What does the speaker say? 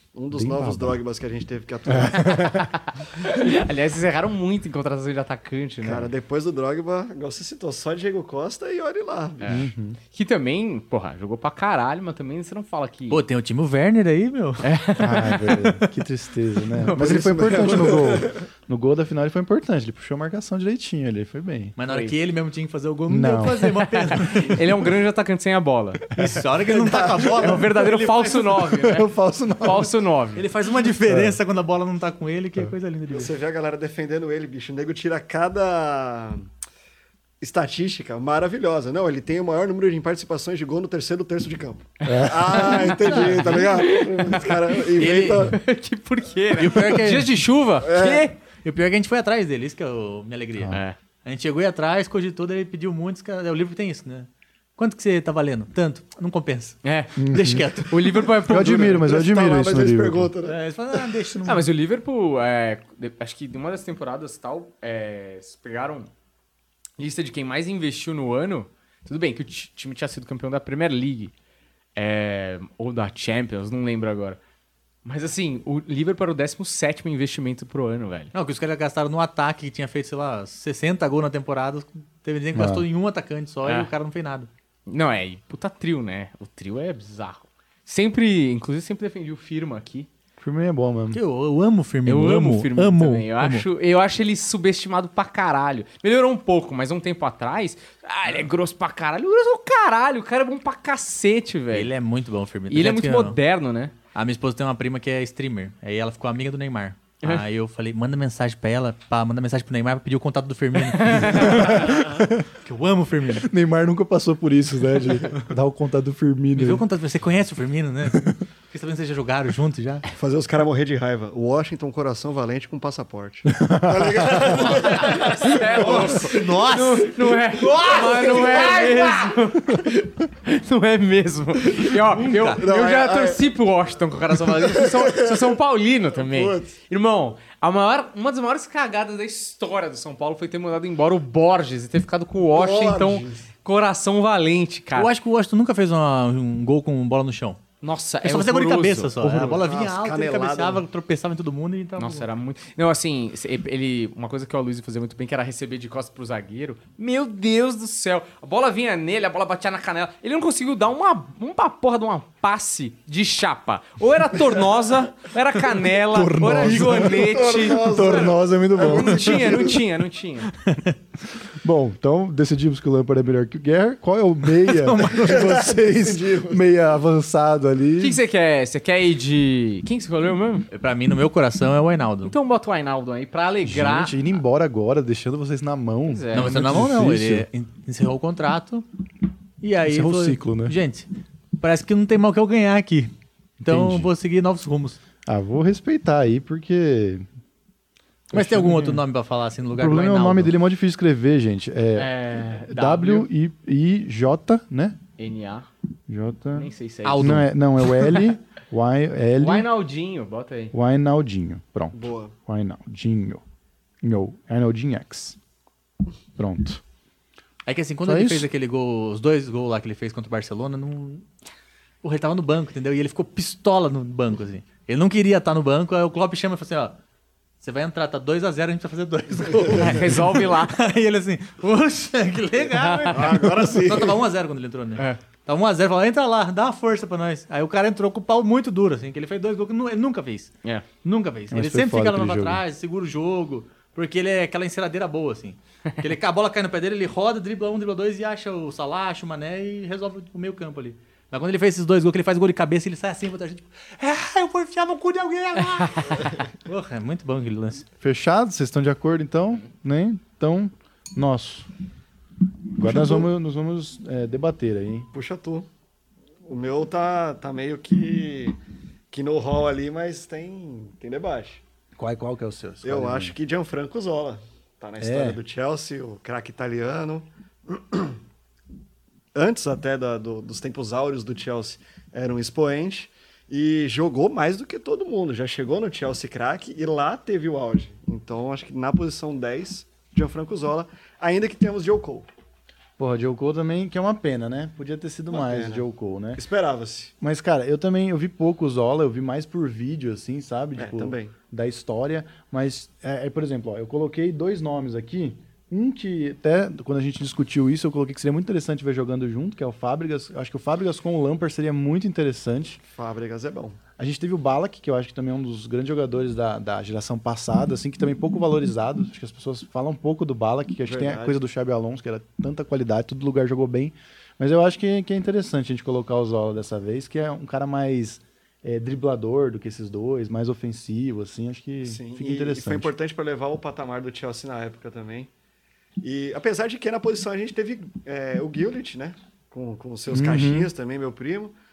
Um dos Dembaba. novos Drogbas que a gente teve que atuar. Aliás, eles erraram muito em contratação de atacante, né? Cara, depois do Drogba, igual você citou, só Diego Costa e olhe lá. É. bicho. É. uhum. Que também, porra, jogou pra caralho, mas também você não fala que. Pô, tem o time Werner aí, meu. Ai, velho, Ah, que tristeza, né? É. mas ele foi importante no gol. No gol da final ele foi importante, ele puxou a marcação direitinho ali, foi bem. Mas na hora Foi. que ele mesmo tinha que fazer o gol, Não. não, deu pra fazer, uma pena. Ele é um grande atacante sem a bola. Isso, a hora que ele não tá com a bola, É um verdadeiro falso 9, né? Eu falso não. Falso 9. ele faz uma É. diferença quando a bola não tá com ele, que é coisa linda de ver. Você vê a galera defendendo ele, bicho. O nego tira cada estatística maravilhosa. Não, ele tem o maior número de participações de gol no terceiro terço de campo. É. Ah, entendi, tá ligado? Os caras inventam. que por quê? E o pior é que- Dias de chuva? Quê? E o pior é que a gente foi atrás Ah. dele, isso que é o... minha alegria. É. é, A gente chegou aí atrás, cogitou, daí ele pediu muito, esse cara- o livro tem isso, né? Quanto que você tá valendo? Tanto. Não compensa. É. Deixa quieto. O Liverpool é pro Eu admiro, mas eu Você tá admiro lá, isso mas no eles Liverpool. perguntam, né? É, eles falam, ah, deixa. Não... Ah, mas o Liverpool, é, de- acho que numa das temporadas tal, é, se pegaram lista de quem mais investiu no ano. Tudo bem que o ti- time tinha sido campeão da Premier League é, ou da Champions, não lembro agora. Mas assim, o Liverpool era o 17 investimento pro ano, velho. Não, que os caras gastaram no ataque que tinha feito, sei lá, 60 gols na temporada. Teve gente que Ah. gastou em um atacante só É. e o cara não fez nada. Não, é, e puta trio, né? O trio é bizarro. Sempre, inclusive, sempre defendi o Firma aqui. O filme é bom mesmo. Eu, eu amo o Firmino. Eu amo o Firmino amo, também. Eu, amo. Acho, eu acho ele subestimado pra caralho. Melhorou um pouco, mas um tempo atrás. Ah, ele é grosso pra caralho. Grosso é o caralho. O cara é bom pra cacete, velho. Ele é muito bom, o Firmino. E ele é Tanto muito que eu- moderno, né? A minha esposa tem uma prima que é streamer. Aí ela ficou amiga do Neymar. Uhum. Aí eu falei, manda mensagem pra ela, pá, manda mensagem pro Neymar pra pedir o contato do Firmino. que eu amo o Firmino. Neymar nunca passou por isso, né? De dar o contato do Me vê o Firmino. contato, você conhece o Firmino, né? Vocês também vocês já jogaram junto já? É. Fazer os caras morrer de raiva. Washington, coração valente com passaporte. Tá É, Nossa! não, não é. mas não é mesmo. não é mesmo. E, ó, eu, eu Não, já é- torci pro Washington com o coração vazio. Sou, São- sou São Paulino também. Irmão, a maior, uma das maiores cagadas da história do São Paulo foi ter mandado embora o Borges e ter ficado com o Washington. Coração valente, cara. Eu acho que o Washington nunca fez uma- um gol com bola no chão. Nossa, É é só fazer gol de horroroso. cabeça só. né? A bola vinha Nossa, alta, ele canelada. cabeceava, tropeçava em todo mundo e então tava Nossa, era muito. Não, assim, se- ele. Uma coisa que o Luiz fazia muito bem, que era receber de costas pro zagueiro. Meu Deus do céu! A bola vinha nele, a bola batia na canela. Ele não conseguiu dar uma, uma porra de uma passe de chapa. Ou era tornosa, ou era canela, ou era Tornosa. joanete. Tornosa é muito bom. Não tinha, não tinha, não tinha. Bom, então decidimos que o Lampard é melhor que o Guerra. Qual é o meia de vocês? meia avançado ali. O que que você quer? Você quer ir de. Quem que você falou mesmo? Pra mim, no meu coração, é o Ainaldo. Então bota o Ainaldo aí pra alegrar. Gente, indo embora agora, deixando vocês na mão. Pois é. não, mas muito na mão não. difícil. Ele en- encerrou o contrato. E aí. Encerrou o falou, ciclo, né? Gente, parece que não tem mal que eu ganhar aqui. Então Entendi. vou seguir novos rumos. Ah, vou respeitar aí, porque. Mas tem algum outro nome pra falar assim no O lugar do problema é o Ainaldo? nome dele, é mó difícil de escrever, gente. É, É, W, W-I-J, né? N-A. J. Nem sei se é Aldo. Não é, não, é o L. Y, L. isso. O Ainaldinho, bota aí. Wainaldinho. Pronto. Boa. Wainaldinho. No. Ainaldinho X. Pronto. É que assim, quando Só ele isso? fez aquele gol, os dois gols lá que ele fez contra o Barcelona, não. Porra, ele tava no banco, entendeu? E ele ficou pistola no banco, assim. Ele não queria estar no banco, aí o Klopp chama e fala assim, ó. Você vai entrar, tá 2x0, a, 0, a gente vai fazer dois gols. Resolve lá. Aí ele assim, poxa, que legal, hein? Ah, Agora sim. Só tava 1x0 quando ele entrou, né? É. Tava 1x0, falou, entra lá, dá uma força pra nós. Aí o cara entrou com o pau muito duro, assim, que ele fez dois gols que nu- ele nunca fez. É. Nunca fez. Mas ele foi sempre foda fica lá pra aquele jogo. trás, segura o jogo, porque ele é aquela enceradeira boa, assim. Que ele, a bola cai no pé dele, ele roda, dribla um, dribla dois e acha o Salah, acha o Mané e resolve o meio campo ali. Mas quando ele fez esses dois gols, que ele faz gol de cabeça, ele sai assim, pra gente, tipo, ah, eu vou enfiar no cu de alguém agora. Porra, é muito bom aquele lance. Fechado? Vocês estão de acordo, então? Né? Então, nosso. Agora nós vamos, nós vamos é, debater aí, hein? Puxa tu. O meu tá, tá meio que, que no hall ali, mas tem, tem debate. Qual, qual que é o seu? É. Eu acho que Gianfranco Zola. Tá na história do Chelsea, o craque italiano. Antes até da- do- dos tempos áureos do Chelsea, era um expoente. E jogou mais do que todo mundo. Já chegou no Chelsea craque e lá teve o auge. Então, acho que na posição 10, Gianfranco Zola. Ainda que temos Joe Cole. Porra, Joe Cole também, que é uma pena, né? Podia ter sido Uma mais pena. Joe Cole, né? Esperava-se. Mas, cara, eu também, eu vi pouco o Zola, eu vi mais por vídeo, assim, sabe? É, também. Da história. Mas, é, é, por exemplo, ó, eu coloquei dois nomes aqui. Um que, até quando a gente discutiu isso, eu coloquei que seria muito interessante ver jogando junto, que é o Fábricas. Eu Acho que o Fábricas com o Lampard seria muito interessante. Fábricas é bom. A gente teve o Balak, que eu acho que também é um dos grandes jogadores da, da geração passada, assim, que também é pouco valorizado. Acho que as pessoas falam um pouco do Balak, que acho que tem a Verdade. coisa do Xabi Alonso, que era tanta qualidade, todo lugar jogou bem. Mas eu acho que, que é interessante a gente colocar o Zola dessa vez, que é um cara mais é, driblador do que esses dois, mais ofensivo, assim, acho que Sim, fica e, e interessante. foi importante para levar o patamar do Chelsea na época também. E apesar de que Uhum. na posição a gente teve é, o Gillit, né? Com, com os seus caixinhas também, meu primo.